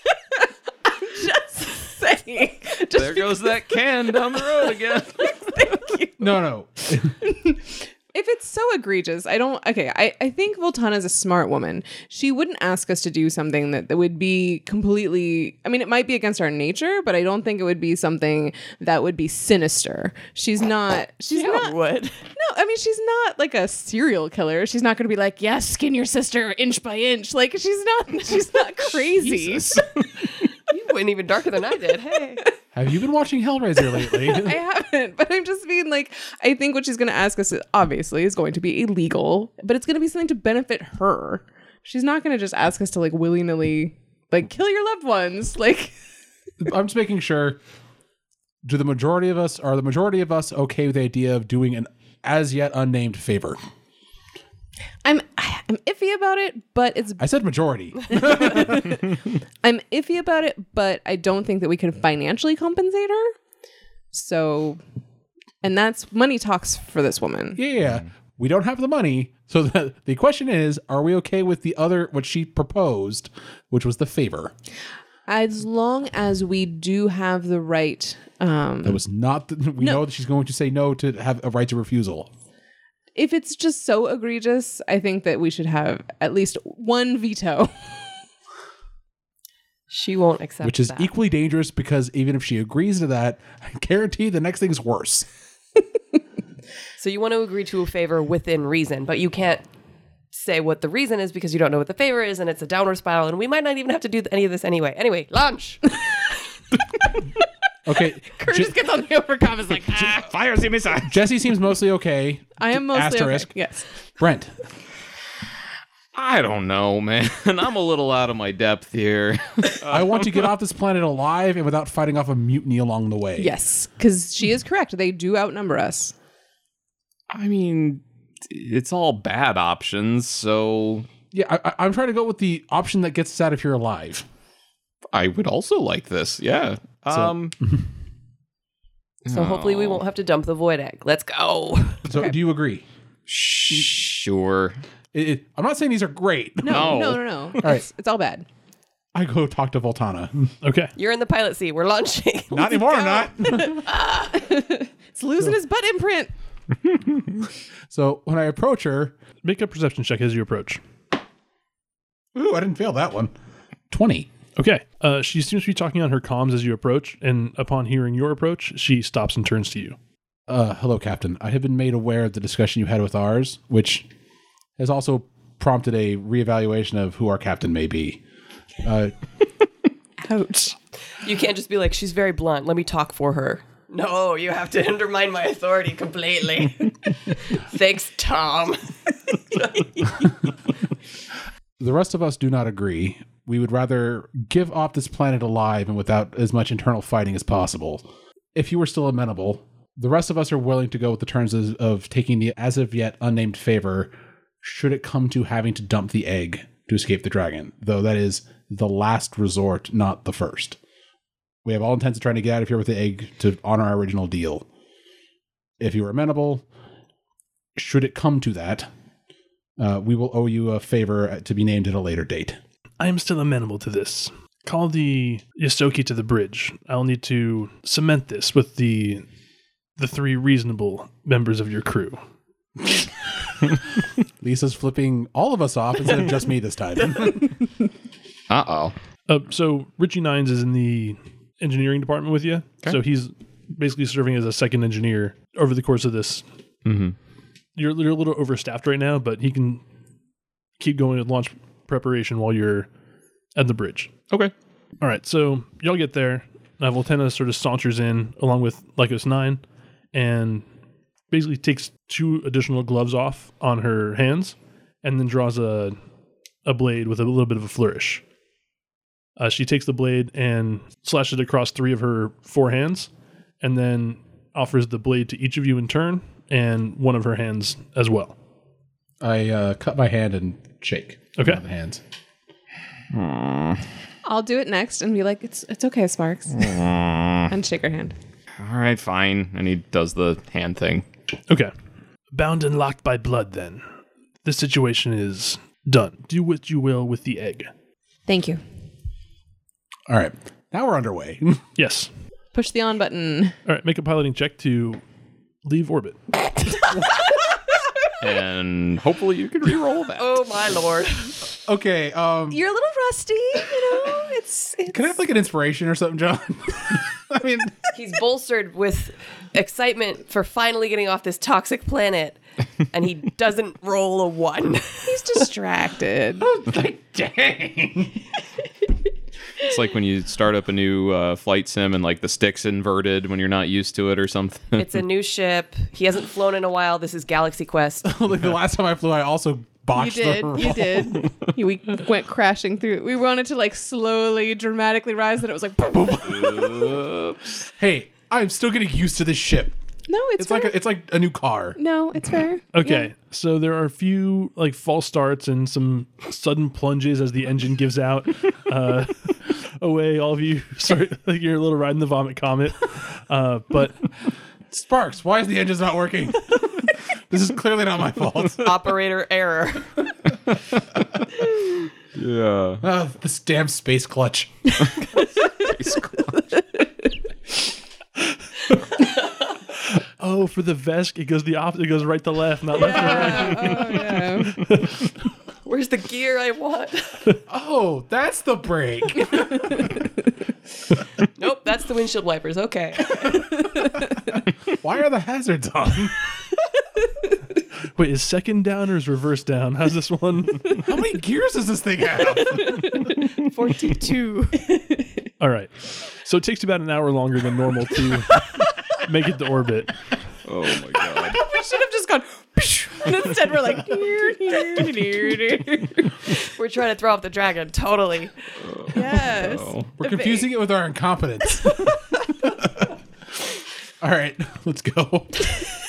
Saying. there goes that can down the road again. No, no. If it's so egregious, I don't. Okay, I, I think Voltana's a smart woman. She wouldn't ask us to do something that, that would be completely. I mean, it might be against our nature, but I don't think it would be something that would be sinister. She's not. She's not. would. No, I mean she's not like a serial killer. She's not going to be like, "Yes, skin your sister inch by inch." Like she's not she's not crazy. You went even darker than I did. Hey. Have you been watching Hellraiser lately? I haven't, but I'm just being like I think what she's going to ask us is, obviously is going to be illegal, but it's going to be something to benefit her. She's not going to just ask us to like willy-nilly like kill your loved ones. Like I'm just making sure. Do the majority of us are the majority of us okay with the idea of doing an as yet unnamed favor? I'm I'm iffy about it, but it's I said majority. I'm iffy about it, but I don't think that we can financially compensate her. So and that's money talks for this woman. yeah, we don't have the money. So the, the question is, are we okay with the other what she proposed, which was the favor? As long as we do have the right, That um, was not the, we know that she's going to say no to have a right to refusal. if it's just so egregious, I think that we should have at least one veto. She won't accept Which is that. equally dangerous because even if she agrees to that, I guarantee the next thing's worse. so you want to agree to a favor within reason, but you can't say what the reason is because you don't know what the favor is and it's a downward spiral and we might not even have to do any of this anyway. Anyway, lunch. Okay. Je- gets on the overcome is like, Fires him inside. Jesse seems mostly okay. I am mostly okay. Asterisk. Yes, Brent. I don't know, man. I'm a little out of my depth here. I want to get off this planet alive and without fighting off a mutiny along the way. yes, because she is correct. They do outnumber us. I mean, it's all bad options, so Yeah, I, I, I'm trying to go with the option that gets us out of here alive. I would also like this. Yeah. Um, So hopefully we won't have to dump the void egg. Let's go. So, do you agree? sure. It, it, I'm not saying these are great. No, No. no, no, no. right. It's, it's all bad. I go talk to Voltana. Okay, You're in the pilot seat. We're launching. not anymore, not. It's losing his butt imprint. so when I approach her, make a perception check as you approach. ooh, I didn't fail that one. 20. Okay, uh, she seems to be talking on her comms as you approach, and upon hearing your approach, she stops and turns to you. Uh, hello, Captain. I have been made aware of the discussion you had with ours, which has also prompted a reevaluation of who our captain may be. Uh, Ouch. You can't just be like, she's very blunt. Let me talk for her. No, you have to undermine my authority completely. Thanks, Tom. the rest of us do not agree. We would rather give off this planet alive and without as much internal fighting as possible. If you were still amenable, the rest of us are willing to go with the terms of, of taking the as of yet unnamed favor should it come to having to dump the egg to escape the dragon, though that is the last resort, not the first. We have all intents of trying to get out of here with the egg to honor our original deal. If you are amenable, should it come to that, uh, we will owe you a favor uh, to be named at a later date. I am still amenable to this. Call the Yosoki to the bridge. I'll need to cement this with the the three reasonable members of your crew. Lisa's flipping all of us off instead of just me this time. Uh oh. Uh, so Richie Nines is in the engineering department with you. So he's basically serving as a second engineer over the course of this. Mhm. You're you're a little overstaffed right now, but he can keep going with launch preparation while you're at the bridge. Okay. All right, so y'all get there. Uh, Voltena sort of saunters in along with Lycos 9 and basically takes two additional gloves off on her hands and then draws a, a blade with a little bit of a flourish. Uh, she takes the blade and slashes it across three of her four hands and then offers the blade to each of you in turn and one of her hands as well. I uh, cut my hand and shake. Okay. One of The hands. I'll do it next and be like, it's it's okay, Sparks. Mm. and shake her hand. All right, fine. And he does the hand thing. Okay. Bound and locked by blood, then. This situation is done. Do what you will with the egg. Thank you. All right. Now we're underway. Yes. Push the on button. All right, make a piloting check to leave orbit. And hopefully you can re-roll that. Oh, my lord. okay. Um, You're a little rusty, you know. It's, it's can I have like an inspiration or something, John? I mean, He's bolstered with excitement for finally getting off this toxic planet, and he doesn't roll a one. he's distracted. It's like when you start up a new uh, flight sim and like the sticks inverted when you're not used to it or something. It's a new ship. He hasn't flown in a while. This is Galaxy Quest. like the last time I flew, I also you botched did. the roll. You did. You- we went crashing through. We wanted to like slowly, dramatically rise, and it was like, no, Hey, I'm still getting used to this ship. it's, It's like fair. a, it's like a new car. no, it's fair. Okay, so there are a few like false starts and some sudden plunges as the engine gives out. Uh, away, all of you start like you're a little riding the vomit comet. Uh, but Sparks, why is the engines not working? this is clearly not my fault. Operator error. yeah. Uh, this damn space clutch. oh, for the Vesk, it goes the opposite. It goes right to left, not left to right. Oh yeah. Where's the gear I want? Oh, that's the break. Nope, that's the windshield wipers. Okay. Why are the hazards on? Wait, is second down or is reverse down? How's this one? How many gears does this thing have? 42. All right. So it takes about an hour longer than normal to make it to orbit. Oh my god. we should have just gone. And instead, we're like, We're trying to throw off the dragon. Totally. yes. We're confusing it with our incompetence. All right, let's go.